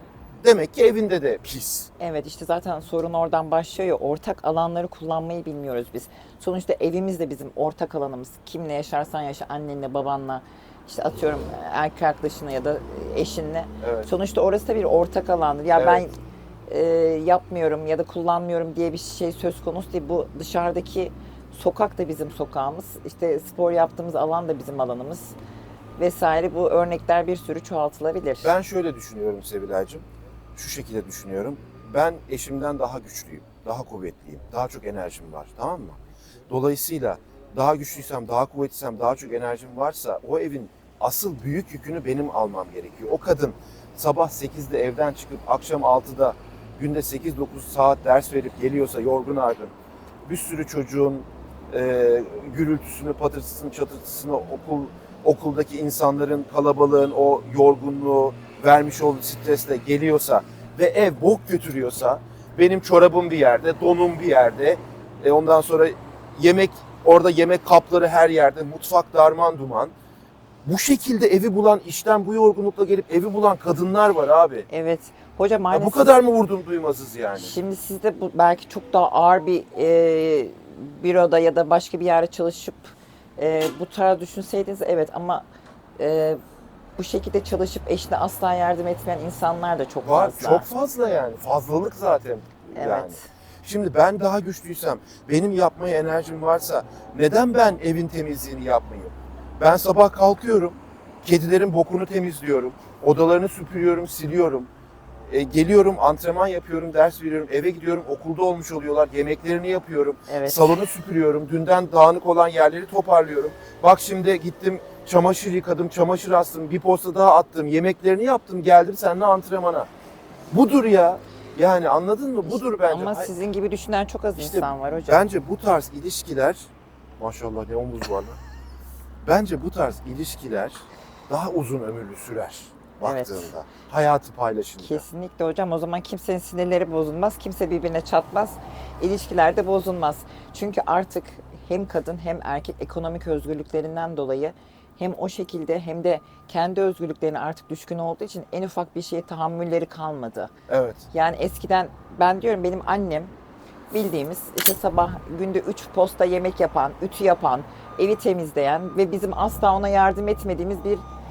demek ki evinde de pis. Evet işte zaten sorun oradan başlıyor ortak alanları kullanmayı bilmiyoruz biz. Sonuçta evimiz de bizim ortak alanımız. Kimle yaşarsan yaşa annenle babanla işte atıyorum erkek arkadaşınla ya da eşinle. Evet. Sonuçta orası da bir ortak alandır. Ya Evet. ben e, yapmıyorum ya da kullanmıyorum diye bir şey söz konusu değil. Bu dışarıdaki sokak da bizim sokağımız. İşte spor yaptığımız alan da bizim alanımız vesaire. Bu örnekler bir sürü çoğaltılabilir. Ben şöyle düşünüyorum Sevilay'cığım. Şu şekilde düşünüyorum. Ben eşimden daha güçlüyüm, daha kuvvetliyim, daha çok enerjim var tamam mı? Dolayısıyla daha güçlüysem, daha kuvvetlisem, daha çok enerjim varsa o evin asıl büyük yükünü benim almam gerekiyor. O kadın sabah 8'de evden çıkıp akşam 6'da günde 8-9 saat ders verip geliyorsa yorgun argın bir sürü çocuğun e, gürültüsünü, patırtısını, çatırtısını, okul okuldaki insanların kalabalığın o yorgunluğu vermiş olduğu stresle geliyorsa ve ev bok götürüyorsa benim çorabım bir yerde, donum bir yerde, e, ondan sonra yemek orada yemek kapları her yerde, mutfak darman duman. Bu şekilde evi bulan, işten bu yorgunlukla gelip evi bulan kadınlar var abi. Evet. Hocam Ya maalesef bu kadar mı vurdum duymazız yani? Şimdi siz de bu belki çok daha ağır bir e, büroda ya da başka bir yerde çalışıp e, bu tarz düşünseydiniz evet ama e, bu şekilde çalışıp eşine asla yardım etmeyen insanlar da çok Var, fazla. çok fazla yani. Fazlalık zaten. Evet. Yani. Şimdi ben daha güçlüysem, benim yapmaya enerjim varsa neden ben evin temizliğini yapmayayım? Ben sabah kalkıyorum, kedilerin bokunu temizliyorum, Odalarını süpürüyorum, siliyorum. E, geliyorum, antrenman yapıyorum, ders veriyorum, eve gidiyorum, okulda olmuş oluyorlar, yemeklerini yapıyorum. Evet. Salonu süpürüyorum, dünden dağınık olan yerleri toparlıyorum. Bak şimdi gittim çamaşır yıkadım, çamaşır astım, bir posta daha attım, yemeklerini yaptım, geldim seninle antrenmana. Budur ya. Yani anladın mı? Budur bence. Ama sizin gibi düşünen çok az İşte insan var hocam. Bence bu tarz ilişkiler, maşallah ne omuz var lan. Bence bu tarz ilişkiler daha uzun ömürlü sürer Evet. baktığında. Hayatı paylaşınca. Kesinlikle hocam. O zaman kimsenin sinirleri bozulmaz. Kimse birbirine çatmaz. İlişkiler de bozulmaz. Çünkü artık hem kadın hem erkek ekonomik özgürlüklerinden dolayı hem o şekilde hem de kendi özgürlüklerine artık düşkün olduğu için en ufak bir şeye tahammülleri kalmadı. Evet. Yani eskiden ben diyorum benim annem bildiğimiz işte sabah günde 3 posta yemek yapan, ütü yapan, evi temizleyen ve bizim asla ona yardım etmediğimiz bir